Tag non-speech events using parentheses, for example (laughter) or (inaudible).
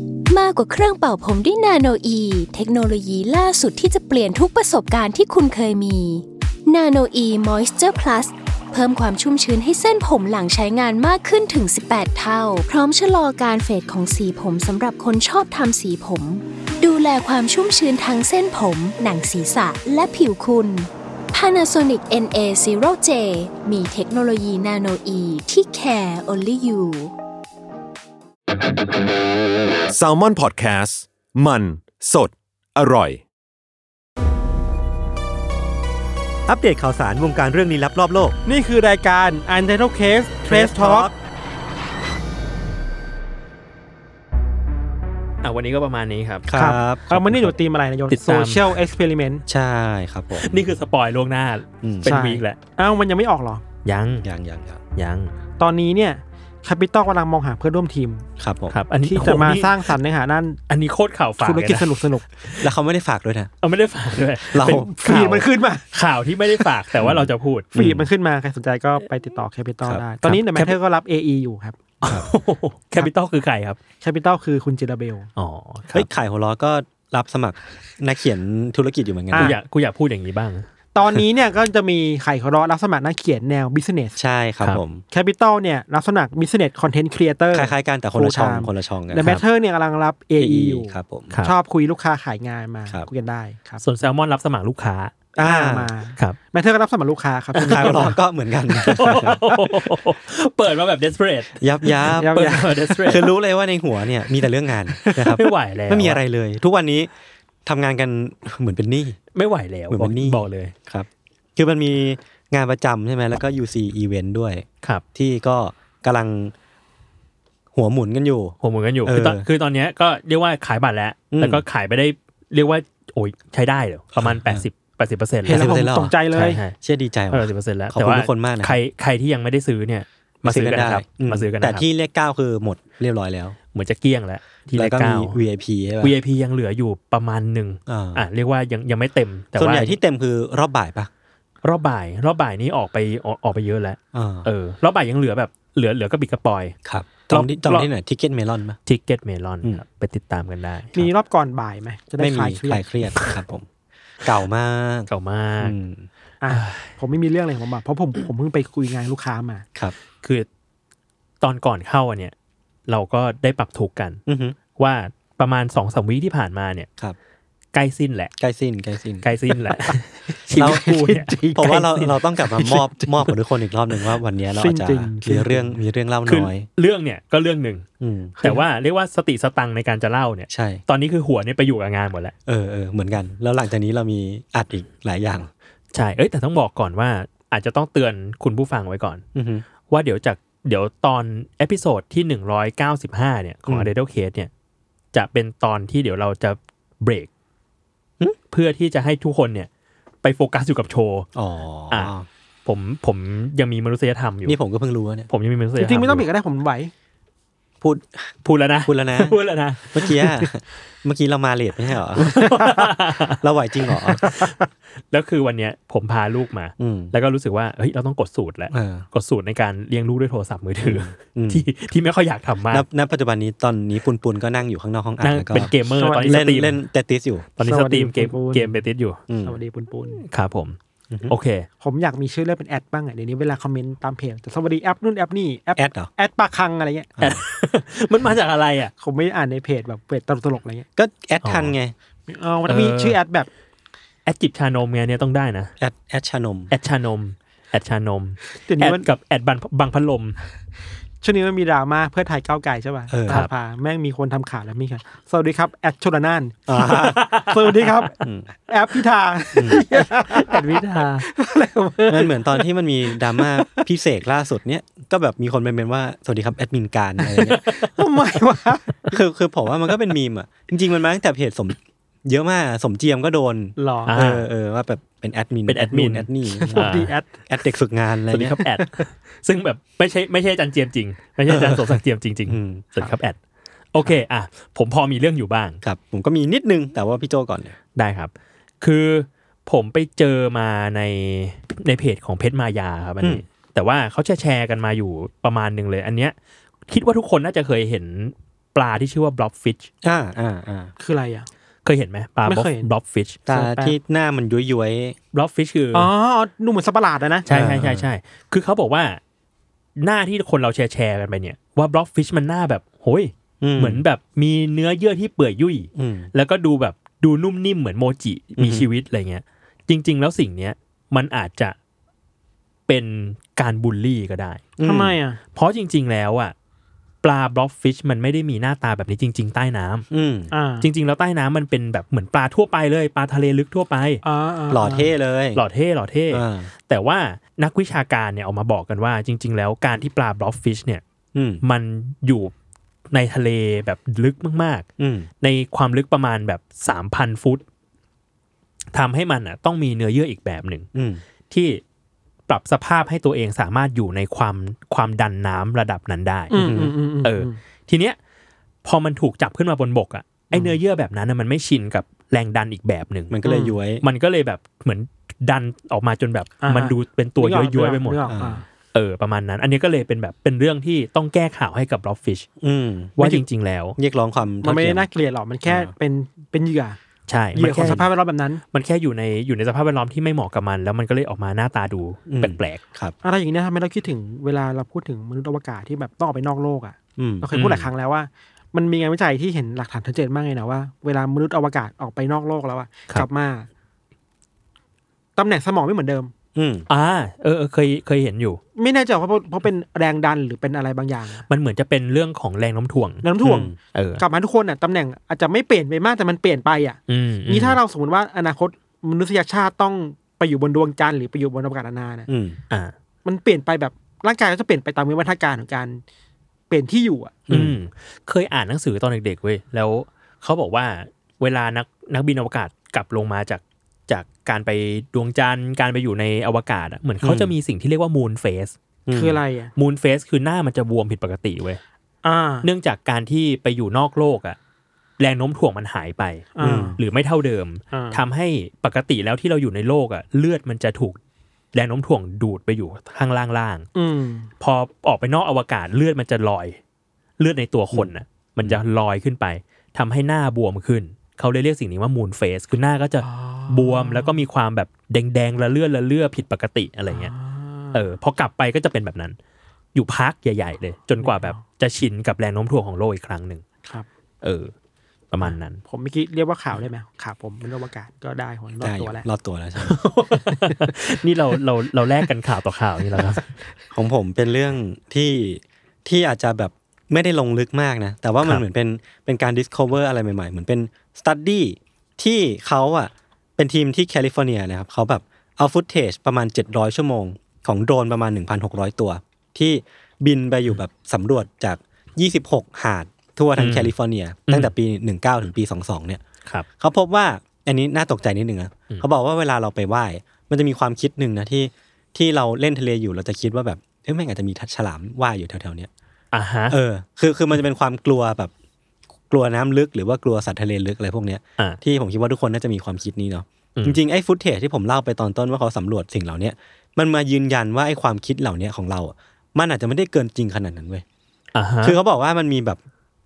มากกว่าเครื่องเป่าผมด้วยนาโนอีเทคโนโลยีล่าสุดที่จะเปลี่ยนทุกประสบการณ์ที่คุณเคยมีนาโนอีมอยส์เจอร์พลัสเพิ่มความชุ่มชื้นให้เส้นผมหลังใช้งานมากขึ้นถึง 18 เท่า พร้อมชะลอการเฟดของสีผมสำหรับคนชอบทำสีผม ดูแลความชุ่มชื้นทั้งเส้นผม หนังศีรษะและผิวคุณ Panasonic NA0J มีเทคโนโลยีนาโนอีที่ care only you s a l m o n PODCAST มันสดอร่อย อัปเดตข่าวสารวงการเรื่องลี้ลับรอบโลก นี่คือรายการ u n t i t l e Case Trace Talk อ่ะวันนี้ก็ประมาณนี้ครับ ครับ เออมันนี่อยู่ตีมอะไรนายก ติด โซ ตาม เชียลเอ็กซ์เพร์เมนต์ ใช่ครับผม นี่คือสปอยล่วงหน้า อืม เป็น ใช่ วีคแหละอ้าวมันยังไม่ออกเหรอ ยังยังยังครับ ยัง ตอนนี้เนี่ยคาปิตอลกำลังมองหาเพื่อนร่วมทีม ครับผม ครับ อันนี้ ที่ ที่จะมาสร้างสรรค์ในหาด้าน อันนี้โคตรข่าวฝาก ธุรกิจสนุกสนุก แล้วเขาไม่ได้ฝากด้วยนะ เอาไม่ได้ฝากด้วย เรา ป็น ฟี ข่าว ดมันขึ้นมา ข่าวที่ไม่ได้ฝากแต่ว่าเราจะพูด ฟี ฟี ด ด มั มัน น ขึ้นมาใครสนใจก็ไปติดต่อแคปิตอล ครับ ได้ ตอนนี้ คเดรับอะแมทเทอร์ก็รับ AE อยู่ครับ แคปิตอลคือใครครับ แคปิตอลคือคุณจิราเบล อ๋อ เฮ้ยขายหัวล้อก็รับสมัครนักเขียนธุรกิจอยู่เหมือนกัน กู นะ อยากกูอยากพูดอย่างนี้บ้าง ตอนนี้เนี่ย ก็จะมีไข่ขอรอรับสมัครนักเขียนแนวบิสเนส ใช่ครับ ครับ ผม แคปิตอลเนี่ย รับสมัครบิสเนสคอนเทนต์ครีเอเตอร์ คล้ายๆกันแต่คนละช่อง Full time คนละช่องกัน เดอะแมทเทอร์เนี่ยกำลังรับ เอ AE อี อยู่ ครับผม ครับ ชอบคุยลูกค้าขายงานมา ครับ คุยกันได้ครับ ส่วนแซลมอนรับสมัครลูกค้า อ่า มา ครับ แมทเทอร์ก็รับสมัครลูกค้าครับ ขายหัวล้อก็เหมือน (laughs) กัน เปิดมาแบบ desperate ยับยับ ยับ เปิดมาแบบ desperate คือรู้เลยว่าในหัวเนี่ยมีแต่เรื่องงานนะครับ ไม่ไหวแล้ว ไม่มีอะไรเลย ทุกวันนี้ทำงานกันเหมือนเป็นหนี้ ไม่ไหวแล้ว เหมือน บอ เป็ ก นหนี้ บอกเลย ครับ คือมันมีงานประจำใช่ไหมแล้วก็ UC event ด้วย ครับ ที่ก็กำลังหัวหมุนกันอยู่ ผมเหมือนกันอยู่ เออ คือตอนคือตอนเนี้ยก็เรียกว่าขายบัตรแล้ว อืม แล้วก็ขายไปได้เรียกว่าโอ้ยใช้ได้เหรอประมาณ 80 80เปอร์เซ็นต์ เห็นแล้ววผม 80%แล้ว ตกใจเลย ใช่ใช่ เชื่อดีใจ เออ ว่ะ 80เปอร์เซ็นต์แล้ว ขอบคุณทุกคนมากนะครับ ใครใครที่ยังไม่ได้ซื้อเนี่ย มาซื้อกันนะครับ ม มาซื้อกันนะค แต่ รับ ที่เลขเก้าคือหมดเรียบร้อยแล้ว เหมือนจะเกลี้ยงแล้วที่เลแล้ว ข ก็ เก้า มี VIP ใช่ป่ะ VIP ยังเหลืออยู่ประมาณหนึ่ง อ่า เรียกว่ายังยังไม่เต็ม แต่ ส่วน ว่า ใหญ่ที่เต็มคือรอบบ่ายป่ะ รอบบ่าย รอบบ่ายนี้ออกไปออกออกไปเยอะแล้ว อ่า เออรอบบ่ายยังเหลือแบบเหลือเหลือกระบิดกระปอย ครับจ ร อ อง บ ที่จอง รอบ ที่ไหนทิกเก็ตเมลอนป่ะ ทิกเก็ตเมลอน อืม ครับไปติดตามกันได้ มีรอบก่อนบ่ายไหมจะได้ ไม่มี คลายเครียดคลายเครียดครับผม เก่ามาก เก่ามาก อืม อ่ะผมไม่มีเรื่องอะไรของผมอ่ะเพราะผมผมเพิ่งไปคุยงานลูกค้ามา ครับ คือตอนก่อนเข้าอันเนี่ยเราก็ได้ปรับถูกข์กัน อือฮึ ว่าประมาณสองสามวิที่ผ่านมาเนี่ย ครับ ใกล้สิ้นแหละ ใกล้สิ้นใกล้สิ้น ใกล้สิ้น (laughs) แหละชีเราวิตกูเนี่ย ผมว่าเรา ใกล้สิ้น เราต้องกลับมามอบ (laughs) มอบกับทุกคนอีกรอบหนึ่งว่าวันนี้เราอาจสิ้จะนจริง มีเรื่องมีเรื่องเล่า คือ น้อย เรื่องเนี่ยก็เรื่องหนึ่ง อืม แต่ว่าเรียกว่าสติสตังค์ในการจะเล่าเนี่ย ใช่ ตอนนี้คือหัวเนี่ยไปอยู่กับงานหมดแล้ว เออเออเหมือนกัน แล้วหลังจากนี้เรามีอัดอีกหลายอย่าง ใช่เอ้ยแต่ต้องบอกก่อนว่าอาจจะต้องเตือนคุณผู้ฟังไว้ก่อน อือฮึ ว่าเดี๋ยวจากเดี๋ยวตอนเอพิโซดที่ 195 เนี่ย ของ อืม a d e d a l Case เนี่ย จะเป็นตอนที่เดี๋ยวเราจะเบรก หึ เพื่อที่จะให้ทุกคนเนี่ย ไปโฟกัสอยู่กับโชว์ อ๋ออะ ผมผมยังมีมนุษยธรรมอยู่ นี่ผมก็เพิ่งรู้ (laughs) ว่าเนี่ย ผมยังมีมนุษย จ ธรรม ริงๆไม่ต้อง อ มี ยู่ ก็ได้ผมไหว พูด พูดแล้วนะ พูดแล้วนะ พูดแล้วนะ เมื่อกี้อะ เมื่อกี้เรามาเลทไม่ใช่เหร (laughs) อ เราไหวจริงเหรอ แล้วคือวันเนี้ยผมพาลูกมา อืม แล้วก็รู้สึกว่าเฮ้ยเราต้องกดสูตรแล้ว เออ กดสูตรในการเลี้ยงลูกด้วยโทรศัพท์มือถืออ ม ที่ที่ไม่ค่อยอยากทำมาก ณณปัจจุบันนี้ตอนนี้ปุนปุนก็นั่งอยู่ข้างนอกห้องอัด นั่ง แล้วก็ เป็นเกมเมอร์ตอนนี้ส เล่น ตรีม เล่นเตติสอยู่ ตอนนี้สตรีมเกม สวัสดีคุณปูน เกมเบติสอยู่ อืม สวัสดีปุนปุน ครับผม โอเค ผมอยากมีชื่อเรียกเป็นแอดบ้างอ่ะเดี๋ยวนี้เวลาคอมเมนต์ตามเพจแต่สวัสดีแอปนู่นแอปนี่แอป แอดเหรอ แอดปากคังอะไรเงี้ย มันมาจากอะไรอ่ะ ผมไม่อ่านในเพจแบบเพจตลกๆอะไรเงี้ย ก็แอดทันไง เอามันมี เออ ชื่อแอดแบบ แอดจิบชานมไงเนี่ยต้องได้นะ แอดแอดชานม แอดชานมแอดชานม เดี๋ยว แอ นี้ ด มัน กับแอดบังบังพัดลม ช่วงนี้มันมีดราม่าเพื่อไทยก้าวไกลใช่ป่ะ เออ ส ครับ ภาแม่งมีคนทำข่าวแล้วมีค่ะสวัสดีครับแอดชลนาน อ่า สวัสดีครับ อืม แอปพิธา แอดวิทา มันเหมือนตอนที่มันมีดราม่าพิเศษล่าสุดเนี่ยก็แบบมีคนไปเป็นว่าสวัสดีครับแอดมินการอะไรเงี้ย ทำไมวะ คือคือผมว่ามันก็เป็นมีมอ่ะ จริง ๆ มันมาตั้งแต่เพจสมเยอะมากสมเจียมก็โดน หรอ อ่า เออเออว่าแบบเป็นแอดมิน เป็นแอดมิน แอดนี่ สวัสดีแอด แอดเด็กฝึกงานอะไร สวัสดี เงี้ย ครับแอด (laughs) ซึ่งแบบไม่ใช่ไม่ใช่อาจารย์เจียมจริง ไม่ใช่อาจารย์สมศักดิ์เจียมจริง อืม ๆสวัสดีครับแอดโอเค อ่ะ ผมพอมีเรื่องอยู่บ้าง ครับ ผมก็มีนิดนึงแต่ว่าพี่โจก่อนเลย ได้ครับ คือผมไปเจอมาในในเพจของเพชรมายาครับอันนี้แต่ว่าเขาแชร์แชร์กันมาอยู่ประมาณหนึ่งเลย อันเนี้ย คิดว่าทุกคนน่าจะเคยเห็นปลาที่ชื่อว่า blobfish อ่าอ่าอ่า คืออะไรอ่ะ เคยเห็นไหมปลา ไม่เคยเห็น blobfish ตาที่หน้ามันย้วยๆ blobfish คืออ อ๋อหนุ่มเหมือนสัตว์ประหลาดอะนะ ใช่ใช่ใช่ใช่ คือเขาบอกว่าหน้าที่คนเราแชร์แชร์กันไปเนี่ย ว่าบล็อกฟิชมันหน้าแบบโหยเหมือนแบบมีเนื้อเยื่อที่เปื่อยยุ่ย อืม แล้วก็ดูแบบดูนุ่มนิ่มเหมือนโมจิมีชีวิตอะไรเงี้ย จริง ๆ แล้วสิ่งเนี้ยมันอาจจะเป็นการบูลลี่ก็ได้ ทำไมอ่ะ เพราะจริง ๆ แล้วอะปลาบล็อกฟิชมันไม่ได้มีหน้าตาแบบนี้จริง ๆ ใต้น้ำ อืม อ่า จริง ๆ แล้วใต้น้ำมันเป็นแบบเหมือนปลาทั่วไปเลยปลาทะเลลึกทั่วไป อ่า หล่อเท่เลย หล่อเท่หล่อเท่ อ่า แต่ว่านักวิชาการเนี่ยออกมาบอกกันว่าจริง ๆ แล้วการที่ปลาบล็อบฟิชเนี่ย อืม มันอยู่ในทะเลแบบลึกมาก อืม ๆ ในความลึกประมาณแบบ 3,000 ฟุตทำให้มันอ่ะต้องมีเนื้อเยื่ออีกแบบหนึ่ง อืม ที่ปรับสภาพให้ตัวเองสามารถอยู่ในความความดันน้ำระดับนั้นได้ อืมอืมอืมม เออ ทีเนี้ยพอมันถูกจับขึ้นมาบนบกอ่ะไอเนื้อเยื่อแบบนั้นน่ะมันไม่ชินกับแรงดันอีกแบบหนึ่ง มันก็เลยย้วย มันก็เลยแบบเหมือนดันออกมาจนแบบ อ่า มันดูเป็นตัว นึกออก ย้อยๆไปหมด นึกออกอ่า เออประมาณนั้น อันนี้ก็เลยเป็นแบบเป็นเรื่องที่ต้องแก้ข่าวให้กับบล็อกฟิช อืม ว่า ไม่ถึ จ ง ริง ๆ แล้ว เรียกร้องความเท่ มันไม่ได้ เทีย น่าเกลียดหรอกมันแค่ อ่า เป็นเป็นเหยื่อ ใช่ เห มั ยื่อน ขอ แค่ งสภาพแวดล้อมแบบนั้น มันแค่อยู่ในอยู่ในสภาพแวดล้อมที่ไม่เหมาะกับมัน แล้วมันก็เลยออกมาหน้าตาดู อืม แปลก ครับ อะไรอย่างนี้นะทำให้เราคิดถึงเวลาเราพูดถึงมนุษย์อวกาศที่แบบต้องออกไปนอกโลกอ่ะ อืม เราเคยพูด อืม หลายครั้งแล้วว่า มันมีงานวิจัยที่เห็นหลักฐานชัดเจนมากเลยนะว่าเวลามนุษย์อวกาศออกไปนอกโลกแล้วอ่ะกลับมาตำแหน่งสมองไม่เหมือนเดิม อืม ๆอ่าเออเออเคยเคยเห็นอยู่ ไม่แน่ใจว่าเพราะเพราะเป็นแรงดันหรือเป็นอะไรบางอย่างอะ มันเหมือนจะเป็นเรื่องของแรงโน้มถ่วง แรงโน้ำท่วง เออก ลับมาทุกคนอ่ะตำแหน่งอาจจะไม่เปลี่ยนไปมากแต่มันเปลี่ยนไปอ่ะ อืม นี่ถ้าเราสมมติว่าอนาคตมนุษยชาติต้องไปอยู่บนดวงจันทร์หรือไปอยู่บนอวกาศนานๆนะ อืม อ่า มันเปลี่ยนไปแบบร่างกายก็จะเปลี่ยนไปตามวิวัฒนาการของการเปลี่ยนที่อยู่อ่ะ อืมเคยอ่านหนังสือตอนเด็กๆเว้ยแล้วเขาบอกว่าเวลานักนักบินอวกาศกลับลงมาจากจากการไปดวงจันทร์การไปอยู่ในอวกาศอะเหมือนเขาจะมีสิ่งที่เรียกว่ามูนเฟส ม คืออะไรอ่ะ มูนเฟสคือหน้ามันจะบวมผิดปกติเว้ย อ่า เนื่องจากการที่ไปอยู่นอกโลกอะแรงโน้มถ่วงมันหายไป อ่า หรือไม่เท่าเดิม อ่า ทำให้ปกติแล้วที่เราอยู่ในโลกอะเลือดมันจะถูกแรงโน้มถ่วงดูดไปอยู่ข้างล่าง อืม ๆพอออกไปนอกอวกาศเลือดมันจะลอย เลือดในตัวคนน่ะ มันจะลอยขึ้นไปทำให้หน้าบวมขึ้น เขาเลยเรียกสิ่งนี้ว่ามูนเฟสคือหน้าก็จะบวมแล้วก็มีความแบบแดงๆละเลือดละเลือดผิดปกติอะไรเงี้ย เออพอกลับไปก็จะเป็นแบบนั้น อยู่พักใหญ่ ๆ เลย จนกว่าแบบจะชินกับแรงโน้มถ่วงของโลกอีกครั้งหนึ่ง ครับ เออ ประมาณนั้น (laughs) ผมเมื่อกี้เรียกว่าข่าวได้ไหมข่าวผมเป็นอวกาศก็ได้ผมรอด ได้อ ตั ยู่ วแล้ว รอดตัวแล้วใช่ไหม นี่เราเราเราแลกกันข่าวต่อข่าวนี่แหละครับ ของผมเป็นเรื่องที่ที่อาจจะแบบไม่ได้ลงลึกมากนะ แต่ว่ามั ครั น บ เหมือนเป็นเป็นการ discover อะไรใหม่ๆ เหมือนเป็น study ที่เขาอ่ะเป็นทีมที่แคลิฟอร์เนียนะครับเขาแบบเอาฟุตเทจประมาณ 700 ชั่วโมง ของโดรนประมาณ 1,600 ตัว ที่บินไปอยู่แบบสำรวจจาก 26 หาดทั่วทั้งแคลิฟอร์เนีย ตั้งแต่ปี 19 ถึงปี 22 เนี่ย ครับ เขาพบว่าอันนี้น่าตกใจนิดนึงนะเขาบอกว่าเวลาเราไปไหว้ มันจะมีความคิดหนึ่งนะที่ที่เราเล่นทะเลอยู่เราจะคิดว่าแบบเอ้ยแม่งอาจจะมีฉลามว่ายอยู่แถวๆเนี้ย อ่าฮะ เออคือคือมันจะเป็นความกลัวแบบกลัวน้ำลึกหรือว่ากลัวสัตว์ทะเลลึกอะไรพวกเนี้ย อ่า ที่ผมคิดว่าทุกคนน่าจะมีความคิดนี้เนาะ อืม จริงๆไอ้ฟุตเทจที่ผมเล่าไปตอนต้นว่าเขาสำรวจสิ่งเหล่าเนี้ยมันมายืนยันว่าไอ้ความคิดเหล่าเนี้ยของเราอะมันอาจจะไม่ได้เกินจริงขนาดนั้นเว้ย อ่าฮะ คือเขาบอกว่ามันมีแบบ